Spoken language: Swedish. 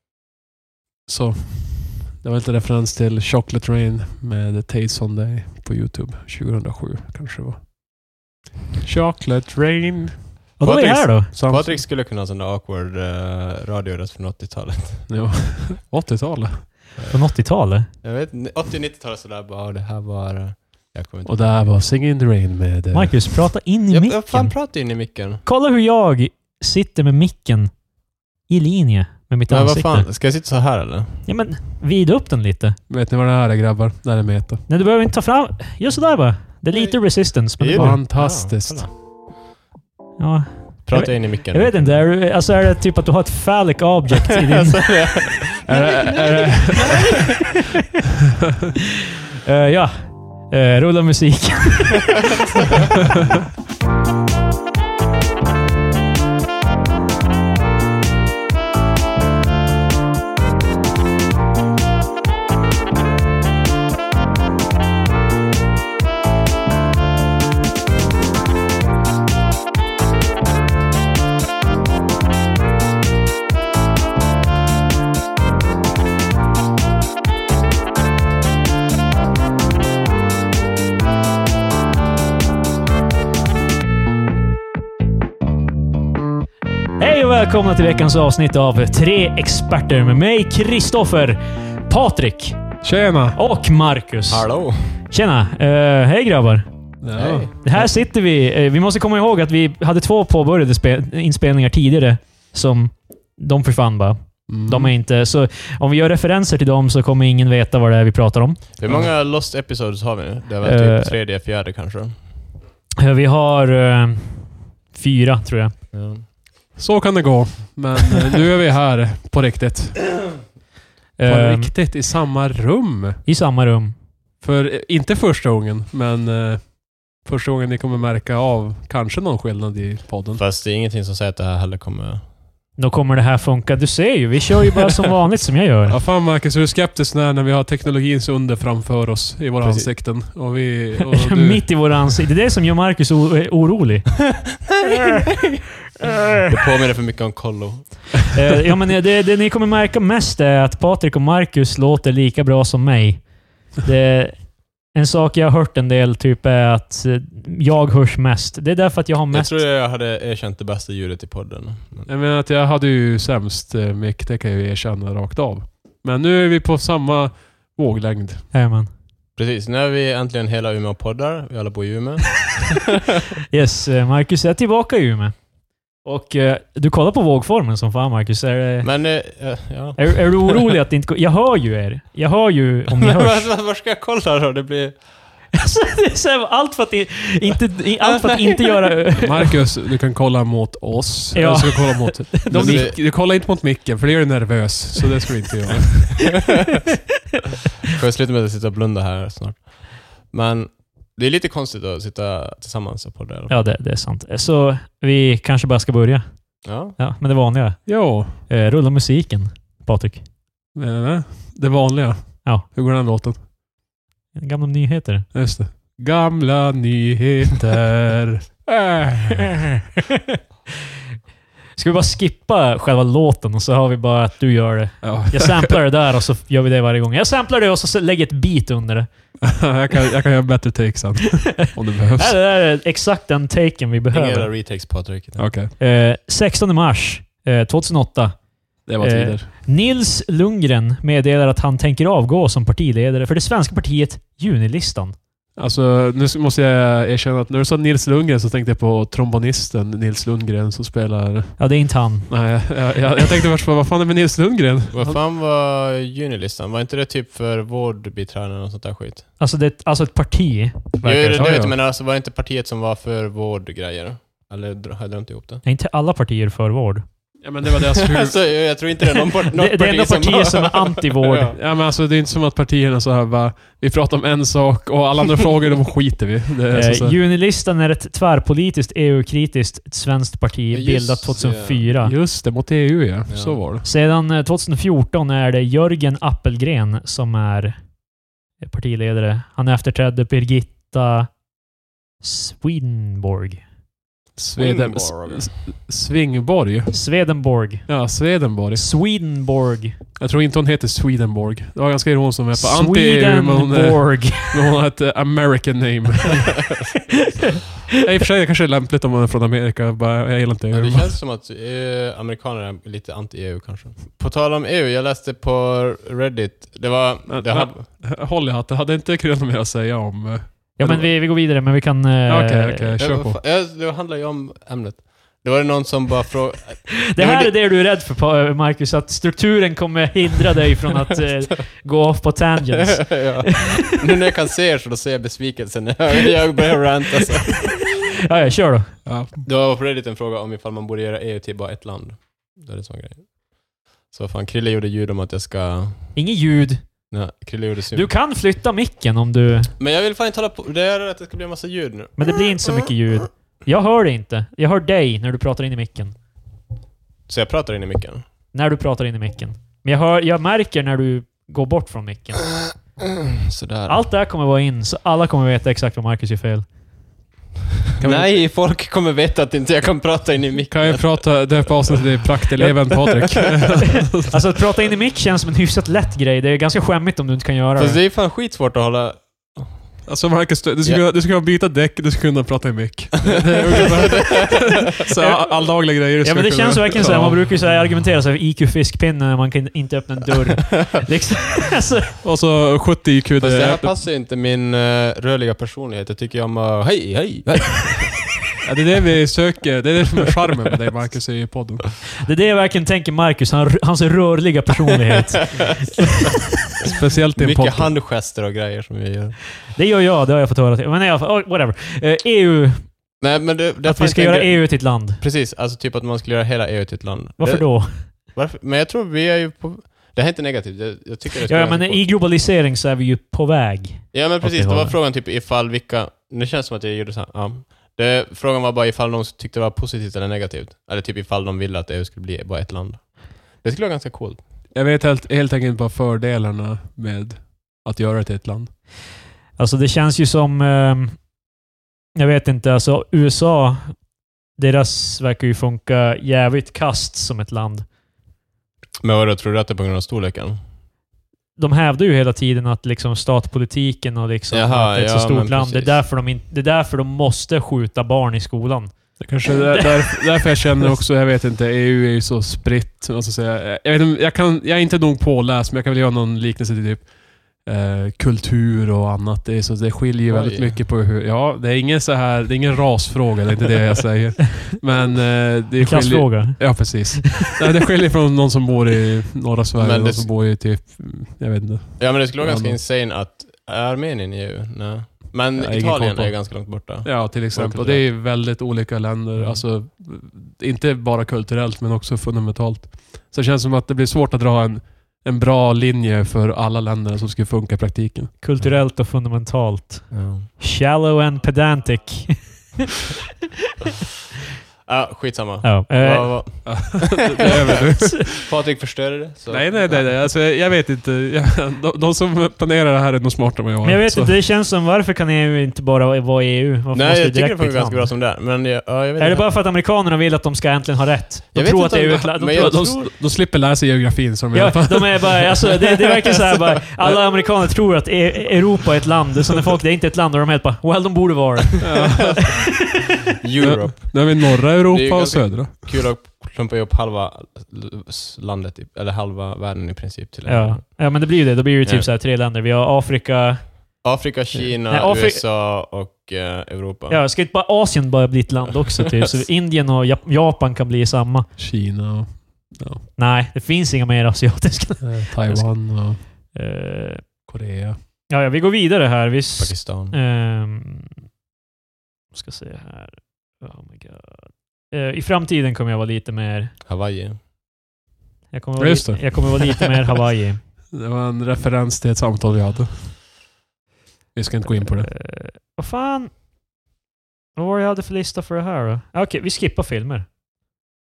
Så. Det var lite referens till Chocolate Rain med Taste on Day på Youtube 2007 kanske det var. Chocolate Rain. Och då är vi här då. Sam- Patrik skulle kunna ha sån där awkward uh, radioröst från 80-talet. Jo. 80-talet. Från 80-talet. Jag vet 80-90-talet sådär bara, "Ja, det här var... eh, Jag kommer inte... Och där var Singing in the Rain med... eh, Marcus, prata in i jag, jag fan micken. pratar in i micken. Kolla hur jag sitter med micken i linje med mitt Men vad ansikte. fan, ska jag sitta så här eller? Ja, men vid upp den lite. Vet ni vad det här är grabbar? Det här är Meta. Nej, du behöver inte ta fram... Gör sådär bara. Det är lite resistance. Men det Är är det? bara, Fantastiskt. ja. Ja, Prata in i micken. Jag vet inte. Är, du- alltså, är det typ att du har ett phallic object i din... Alltså, det- är, det- är, det- Eh, ja. Eh, rulla musik. Hej och välkomna till veckans avsnitt av Tre Experter med mig, Kristoffer, Patrik Tjena! och Marcus. Hallå! Tjena! Eh, hej grabbar! Ja. Hej. Mm. Här sitter vi. Eh, vi måste komma ihåg att vi hade två påbörjade spe- inspelningar tidigare som de försvann bara. Mm. De är inte... Så om vi gör referenser till dem så kommer ingen veta vad det är vi pratar om. Hur många lost episodes har vi nu? Det var typ Eh. tredje, fjärde kanske? Eh, vi har eh, fyra, tror jag. Ja. Så kan det gå. Men eh, nu är vi här på riktigt. På Eh, riktigt, i samma rum. I samma rum. För eh, inte första gången, men eh, första gången ni kommer märka av kanske någon skillnad i podden. Fast det är ingenting som säger att det här heller kommer... Då kommer det här funka. Du ser ju, vi kör ju bara som vanligt som jag gör. Ja, fan Marcus, hur är skeptisk när, när vi har teknologins under framför oss i våra Precis. ansikten. Och vi, och du, Mitt i våra ansikten. Det är det som gör Marcus o- eh, orolig. Det påminner för mycket om kollo. Eh, ja, men det, det ni kommer märka mest är att Patrik och Marcus låter lika bra som mig. Det, en sak jag har hört en del typ är att eh, jag hörs mest. Det är därför att jag har Jag mest... tror jag hade erkänt det bästa ljudet i podden. Men- Jag menar att jag hade ju sämst eh, mick, det kan jag ju erkänna rakt av. Men nu är vi på samma våglängd. Jajamän. Precis, nu är vi äntligen hela Umeå-poddar. Vi alla bor i Umeå. Yes, eh, Marcus är tillbaka i Umeå. Och eh, du kollar på vågformen som fan Marcus. Är, det- Men, eh, eh, ja. är, är du orolig att det inte går? Jag hör ju er. Jag hör ju om ni Men hörs. var, var ska jag kolla då? Det blir... Alltså, det är så här, allt för att, i- inte, i- allt för att inte göra... Marcus, du kan kolla mot oss. Ja. Eller så kan du kolla mot... Men det- Mick, du kollar inte mot micken, för det gör dig nervös. Så det ska du inte göra. Får jag sluta med att sitta och blunda här snart? Men det är lite konstigt att sitta tillsammans och podda. Ja. Ja, det, det är sant. Så vi kanske bara ska börja. ja. Ja, men det vanliga. Jo, Eh, rulla musiken, Patrik. eh, det vanliga. Ja. Hur går den låten? Gamla nyheter. Just det. Gamla nyheter. Äh. Ska vi bara skippa själva låten och så har vi bara att du gör det. ja. Jag samplar det där och så gör vi det varje gång. Jag samplar det och så lägger ett beat under det. jag, kan, jag kan göra bättre take sen. Om det Nej, behövs. Det där är exakt den taken vi Inga behöver. retakes Patrik. Okej. Eh, 16 mars eh, 2008. Det var Eh, tider. Nils Lundgren meddelar att han tänker avgå som partiledare för det svenska partiet Junilistan. Alltså, nu s- måste jag erkänna att när du sa Nils Lundgren så tänkte jag på trombonisten Nils Lundgren som spelar... Ja, det är inte han. Nej, jag, jag, jag tänkte först på vad fan är med Nils Lundgren? Vad fan var junilistan? Var inte det typ för vårdbiträden och sånt där skit? Alltså, det, alltså ett parti. Jo, verkar det, det som. det ja, vet ja. jag, men alltså var det inte partiet som var för vårdgrejer? Eller dr- har jag drömt ihop det? Är inte alla partier för vård? Ja, men det var deras huvud... alltså, jag, jag tror inte det är någon part, något Det, det enda partiet som är anti-vård. Ja. Ja, men alltså, det är inte som att partierna så här bara, vi pratar om en sak och alla andra frågor, de skiter vi det är så, så. Eh, här- Junilistan är ett tvärpolitiskt, EU-kritiskt svenskt parti Just bildat det. 2004. Just det, mot EU ja. Ja. Så var det. Sedan eh, 2014 är det Jörgen Appelgren som är eh, partiledare. Han efterträdde Birgitta Swinborg. Sveden, S- Swingborg. S- Svingborg. Swedenborg. Ja, Swedenborg. Swedenborg. Jag tror inte hon heter Swedenborg. Det var ganska ironiskt om hon hette anti-EU, men hon, eh, Swedenborg. men hon hette American name. I och för sig, det kanske är lämpligt om man är från Amerika. Bara, jag gillar inte Ja, EU. det känns som att eh, amerikaner är lite anti-EU kanske. På tal om EU, jag läste på Reddit. Det var... Det Ja. hade, Håll i hatten. Hade inte Kröll mer att säga om... eh, Ja, men vi, vi går vidare, men vi kan... eh, Okej, okej. kör det, på. var, ja, det handlar ju om ämnet. Det var det någon som bara frågade... Det Ja, men här det- är det du är rädd för, Pa- eh, Marcus, att strukturen kommer hindra dig från att eh, gå off på tangents. ja. Nu när jag kan se er så då ser jag besvikelsen när jag- jag alltså? börjar ranta. Så. Ja, ja, kör då. Ja. Det var på Reddit en fråga om ifall man borde göra EU till bara ett land. Det är en sån grej. Så fan, Krille gjorde ljud om att jag ska... Inget ljud. Nej, Krille gjorde syn. Du kan flytta micken om du... Men jag vill fan inte hålla på... Det är att det ska bli en massa ljud nu. Men det blir inte så mycket ljud. Jag hör det inte. Jag hör dig när du pratar in i micken. Så jag pratar in i micken. När du pratar in i micken. Men jag, hör, jag märker när du går bort från micken. Sådär. Allt det här kommer vara in, så alla kommer veta exakt vad Marcus gör fel. Kan vi- Nej, folk kommer veta att inte jag kan prata in i micken. Kan jag prata döpa avsnittet till prakteleven Patrik? Alltså att prata in i mick känns som en hyfsat lätt grej. Det är ganska skämmigt om du inte kan göra Fast det det. är fan skitsvårt att hålla... Alltså Marcus, du, du, skulle, du skulle kunna byta däck, du skulle kunna prata i mick. Det det är ungefär- så all- alldagliga grejer. du Ja skulle men det kunna- känns verkligen såhär. Ja. Man brukar ju så här argumentera såhär IQ-fiskpinne när man kan inte öppna en dörr. Liksom, alltså, Och så 70 IQ. Det, Fast det här är- passar ju inte min uh, rörliga personlighet. Jag tycker ju om att... hej, hej, hej. ja, det är det vi söker. Det är det som är charmen med dig Marcus i podden. det är det jag verkligen tänker Marcus. Han, hans rörliga personlighet. Speciellt i en Mycket podd. handgester och grejer som jag gör. Det gör jag, det har jag fått höra. till. Men i alla fall, oh, whatever. Eh, EU. Nej, men det, det är Att fan vi ska inte en göra grej- EU till ett land. Precis, alltså typ att man skulle göra hela EU till ett land. Varför det, då? Varför? Men jag tror vi är ju på... Det här är inte negativt. Jag, jag tycker det ska Ja, ja, vara men på- i globalisering så är vi ju på väg. Ja, men precis. det Det var håller. frågan typ ifall vilka... Nu känns det som att jag gjorde så här. Ja. Det, frågan var bara ifall de tyckte det var positivt eller negativt. Eller typ ifall de ville att EU skulle bli bara ett land. Det skulle vara ganska coolt. Jag vet helt, helt enkelt bara fördelarna med att göra det till ett land. Alltså det känns ju som... ehm, jag vet inte, alltså USA, deras verkar ju funka jävligt kast som ett land. Men vadå, tror du att det är på grund av storleken? De hävdar ju hela tiden att liksom statpolitiken och liksom Jaha, att det är ett ja, så stort men land. Det är, precis. därför de in, det är därför de måste skjuta barn i skolan. Det kanske är där, där, därför jag känner också, jag vet inte, EU är ju så spritt. Alltså, så jag, jag, vet, inte, jag, kan, jag är inte nog påläst, men jag kan väl göra någon liknelse till typ eh, kultur och annat. Det, är så, det skiljer ju Oj. väldigt mycket på hur... Ja, det är ingen så här, det är ingen rasfråga, det är inte det jag säger. Men eh, det skiljer... Klassfråga. Ja, precis. Nej, det skiljer från någon som bor i norra Sverige Men och någon det- som bor i typ... Jag vet inte. Ja, men det skulle vara Ja, ganska men- insane att... Är Armenien i EU? Nej. Men Jag har ingen koll Italien på. är ju ganska långt borta. Ja, till exempel. Och det är ju väldigt olika länder. Mm. Alltså, inte bara kulturellt, men också fundamentalt. Så det känns som att det blir svårt att dra en, en bra linje för alla länder som skulle funka i praktiken. Kulturellt och fundamentalt. Ja. Shallow and pedantic. Ah, skitsamma. ja. eh, Vad- vad- Det är över nu. Patrik förstörde det. Så. nej, nej, nej. nej. Alltså, jag vet inte. Jag- De, de som planerar det här är nog smartare än vad jag är. Men jag vet Så- inte, det känns som varför kan EU inte bara vara EU? Varför Nej, måste jag det direkt tycker det bli ett funkar ganska land? bra som det är. Men jag, ja, jag vet Är det inte. bara för att amerikanerna vill att de ska äntligen ha rätt? De Jag vet tror inte att det om är det- ett land. men De jag tror de, att... de, de slipper lära sig geografin, som i alla Ja, fall. de är bara, alltså, det, det är verkligen såhär bara, alla amerikaner tror att E- Europa är ett land, så när folk, det är inte ett land, och de är helt bara, well de borde vara det." Europe. Nu har vi norra Det är ju Europa och ganska- södra. Kul att klumpa ihop halva landet, i- eller halva världen i princip till en. ja. ja, men det blir ju det. Då blir det ju typ typ, Ja. så här tre länder. Vi har Afrika... Afrika, Kina, Nej, Afri- USA och eh, Europa. Ja, ska inte bara Asien bara bli ett land också? Typ. Så Indien och Jap- Japan kan bli samma. Kina och Nej, det finns inga mer asiatiska. eh, Taiwan och Eh, Korea. ja, ja, vi går vidare här. Vi s- Pakistan. Ehm, ska se här. Oh my god. Eh, I framtiden kommer jag vara lite mer... Hawaii. Jag kommer vara, Just li- det. jag kommer vara lite mer Hawaii. Det var en referens till ett samtal vi hade. Vi ska inte gå in på det. Eh, vad fan? Vad var det jag hade för lista för det här då? Ah, Okej, vi skippar filmer.